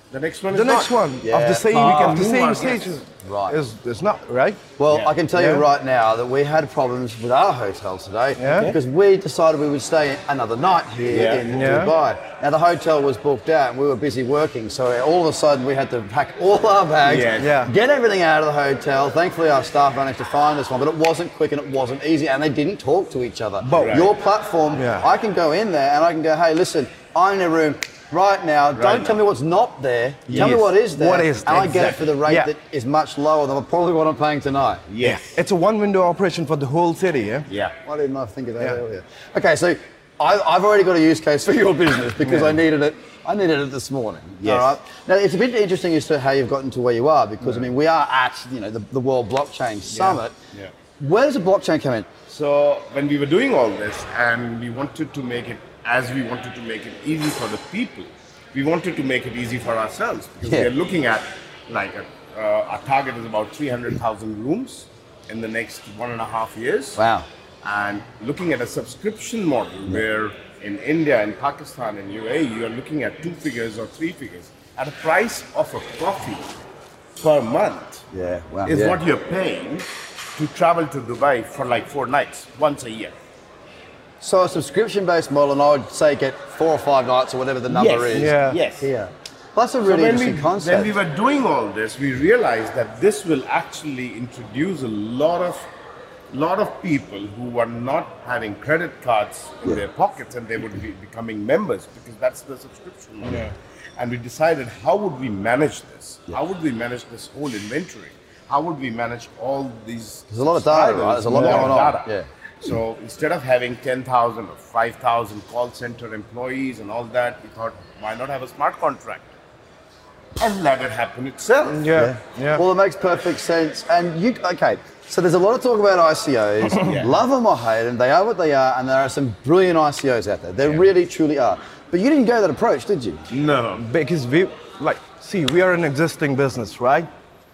The next one is the next not. one Yeah. of the same Ah, of the new same markets. station Right. is is not right. Well, Yeah. I can tell you Yeah. right now that we had problems with our hotel today Yeah. Okay. because we decided we would stay another night here Yeah. in Yeah. Dubai. Now the hotel was booked out and we were busy working, so all of a sudden we had to pack all our bags, Yeah. Yeah. get everything out of the hotel. Thankfully, our staff managed to find this one, but it wasn't quick and it wasn't easy, and they didn't talk to each other. But- Right. your platform, Yeah. I can go in there and I can go, hey, listen, I'm in a room. Right now, don't now. tell me what's not there. Tell me Yes. what is there. What is and I get it exactly. for the rate Yeah. that is much lower than probably what I'm paying tonight. Yes. It's a one window operation for the whole city, yeah? Yeah. Why didn't I think of that Yeah. earlier? Okay, so I, I've already got a use case for your business because I needed it. I needed it this morning. Yes. All right. Now it's a bit interesting as to how you've gotten to where you are because I mean we are at you know the, the World Blockchain Summit. Yeah. Where does the blockchain come in? So when we were doing all this and we wanted to make it as we wanted to make it easy for the people, we wanted to make it easy for ourselves because Yeah. we are looking at like a, uh, our target is about 300,000 rooms in the next one and a half years. Wow. And looking at a subscription model where in India and Pakistan and UAE E, you are looking at two figures or three figures at a price of a coffee per month Yeah. Wow. is what you're paying to travel to Dubai for like four nights once a year. So a subscription-based model, and I would say get four or five nights or whatever the number is. Yeah. Yes. Yeah. Well, that's a really when, we, interesting concept. when we were doing all this, we realized that this will actually introduce a lot of lot of people who are not having credit cards in their pockets and they would be becoming members because that's the subscription model. And we decided how would we manage this? How would we manage this whole inventory? How would we manage all these? There's a lot of data, right? subscribers? There's a lot going of on. data. Yeah. So instead of having 10,000 or 5,000 call center employees and all that, we thought, why not have a smart contract? and let it happen itself. Yeah, yeah. Well, it makes perfect sense. And you, okay, so there's a lot of talk about ICOs. Yeah. Love them or hate them, they are what they are, and there are some brilliant ICOs out there. They really, truly are. But you didn't go that approach, did Mm. you? No. because we like see we are an existing business right